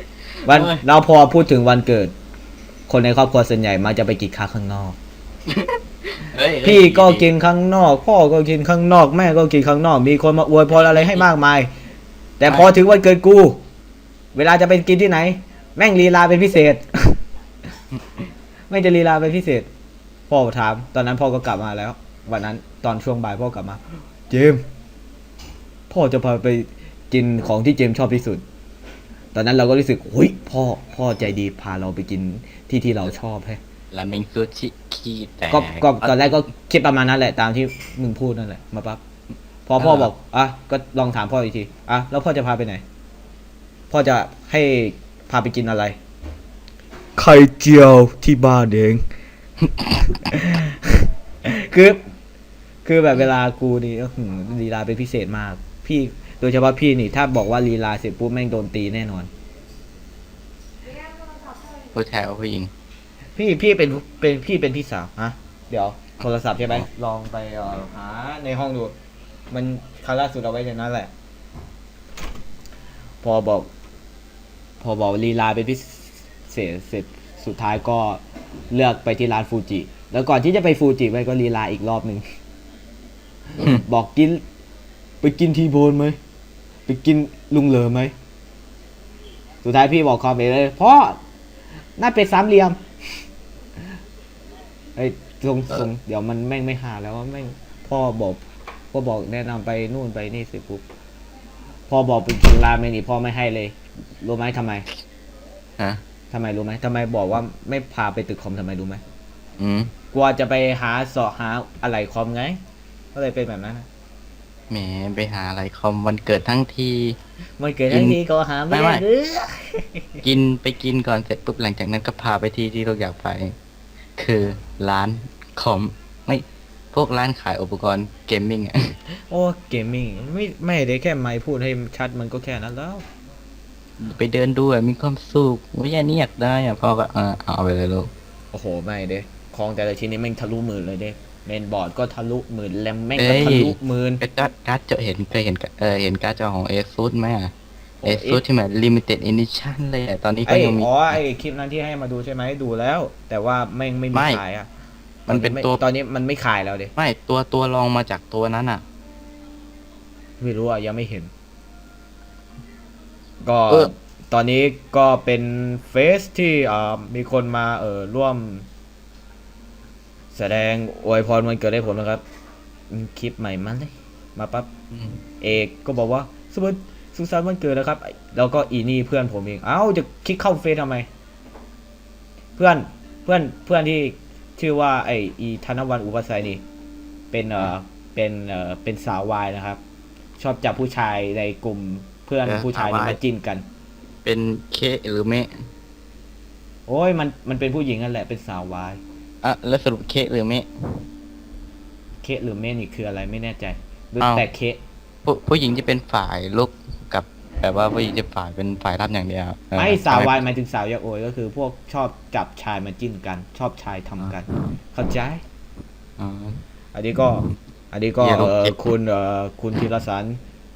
วันโอ้ย เราพอพูดถึงวันเกิด คนในครอบครัวส่วนใหญ่มักจะไปกินข้าวข้างนอก เฮ้ยพี่ก็กินข้างนอก พ่อก็กินข้างนอก แม่ก็กินข้างนอก มีคนมาอวยพรอะไรให้มากมาย แต่พอถึงวันเกิดกู เวลาจะไปกินที่ไหน แม่งลีลาเป็นพิเศษ แม่งจะลีลาเป็นพิเศษ พ่อถาม ตอนนั้นพ่อก็กลับมาแล้ว วันนั้นตอนช่วงบ่ายพ่อกลับมา เจมส์พ่อจะพาไปกินของที่เจมส์ชอบที่สุด ตอนนั้นเราก็รู้สึกเฮ้ยพ่อพ่อใจดีพาเราไปกินที่ที่เราชอบแฮะราเมงซูชิขี้แตกก็ก็ตอนแรกก็คิดประมาณนั้นแหละตามที่มึงพูดนั่นแหละมาปั๊บพอพ่อบอกอะก็ลองถามพ่ออีกทีอะแล้วพ่อจะพาไปไหน พ่อจะให้ พาไปกินอะไร ไข่เจียวที่บ้านเอง คือ คือแบบเวลากูนี่อื้อหือลีลาเป็นพิเศษมาก พี่โดยเฉพาะพี่นี่ถ้าบอกว่าลีลาเสร็จปุ๊บแม่งโดนตีแน่นอน ผู้ชายกับผู้หญิง พี่พี่เป็นเป็นพี่เป็นพี่สาวฮะเดี๋ยวโทรศัพท์ใช่ไหมลองไปเอ่อหาในห้องดู มันครั้งล่าสุดเอาไว้ในนั้นแหละ พอบอก พอบอกลีลาเป็นพิเศษเสร็จสุดท้ายก็เลือกไปที่ร้านฟูจิ แล้วก่อนที่จะไปฟูจิไปก็ลีลาอีกรอบหนึ่งบอกกิน ไปกินทีโบนไหมไปกินลุงเหลอไหมสุดท้ายพี่บอกคอมเมนต์เลยพ่อน่าเป็นสามเหลี่ยมเอ้ยทรงทรงเดี๋ยวมันแม่งไม่หาแล้วว่าแม่งพ่อบอกพ่อบอกแนะนำไปนู่นไปนี่เสร็จปุ๊บพ่อบอกไปกินราเมงนี่พ่อไม่ให้เลย รู้ไหมทำไมฮะทำไมรู้ไหมทำไมบอกว่าไม่พาไปตึกคอมทำไมรู้ไหมอืมกลัวจะไปหาเสาะหาอะไรคอมไง ก็เลยเป็นแบบนั้นนะแหมไปหาอะไรคอมวันเกิดทั้งที มันเกิดทั้งทีก็หาไม่ไม่ได้ไม่หรือกินไปกินก่อนเสร็จปุ๊บหลังจากนั้นก็พาไปที่ที่เราอยากไป คือร้านคอมไม่พวกร้านขายอุปกรณ์เกมมิ่งอะ โอ้เกมมิ่งไม่ไม่ได้แค่ไม่พูดให้ชัดมันก็แค่นั้นแล้ว ไปเดินดูอะมีความสุขว่าอันนี้อยากได้อะพ่อก็เออเอาไปเลยลูกโอ้โหไม่เด้ของแต่ละชิ้นนี้แม่งทะลุหมื่นเลยเด้เมนบอร์ดก็ทะลุหมื่นแรมแม่งก็ทะลุหมื่นไอ้การ์ดการ์ดจะเห็นเคยเห็นเออเห็นการ์ดจอของเอซูดไหมอะโอ้เอซูดที่มันลิมิเต็ดอินิชั่นเลยอะตอนนี้ก็ไอ้ยังมีอ๋อไอ้คลิปนั้นที่ให้มาดูใช่ไหมดูแล้ว แต่ว่าแม่งไม่มีไม่ขายอะมันเป็นไตัวตอนนี้มันไม่ขายแล้วเด้ไม่ตัวตัวรองมาจากตัวนั้นอะ ไม่รู้อะยังไม่เห็น ก็เออ ตอนนี้ก็เป็นเฟสที่อ่ามีคนมาเออร่วม แสดงอวยพรวันเกิดให้ผมนะครับอืมคลิปใหม่มาเลย มาปั๊บ อืมเอกก็บอกว่าสวัสดีสุขสันต์วันเกิดนะครับ แล้วก็อีนี่เพื่อนผมเองเอ้าจะคลิกเข้าเฟซทำไม เพื่อนเพื่อนเพื่อนที่ชื่อว่าไออีธนวันอุปสัยนี่ เป็นเอ่อเป็นเอ่อเป็นสาววายนะครับ ชอบจับผู้ชายในกลุ่ม เพื่อนผู้ชายนี่มาจิ้นกัน เป็นเคหรือเมะโอ้ยมันมันเป็นผู้หญิงนั่นแหละเป็นสาววายอะแล้วสรุปเคหรือเมะ เคหรือเม่นี่คืออะไรไม่แน่ใจรู้อ้าวแต่เคผู้ผู้หญิงที่เป็นฝ่ายลุกกับแบบว่าผู้หญิงจะฝ่ายเป็นฝ่ายรับอย่างเดียวเออไม่สาววายหมายถึงสาวยาโอยก็คือพวกชอบจับชายมาจิ้นกัน ชอบชายทำกัน เข้าใจ อ๋อ อันนี้ก็ อันนี้ก็อย่าลบเอ่อเก็บคุณเอ่อคุณธีรสาร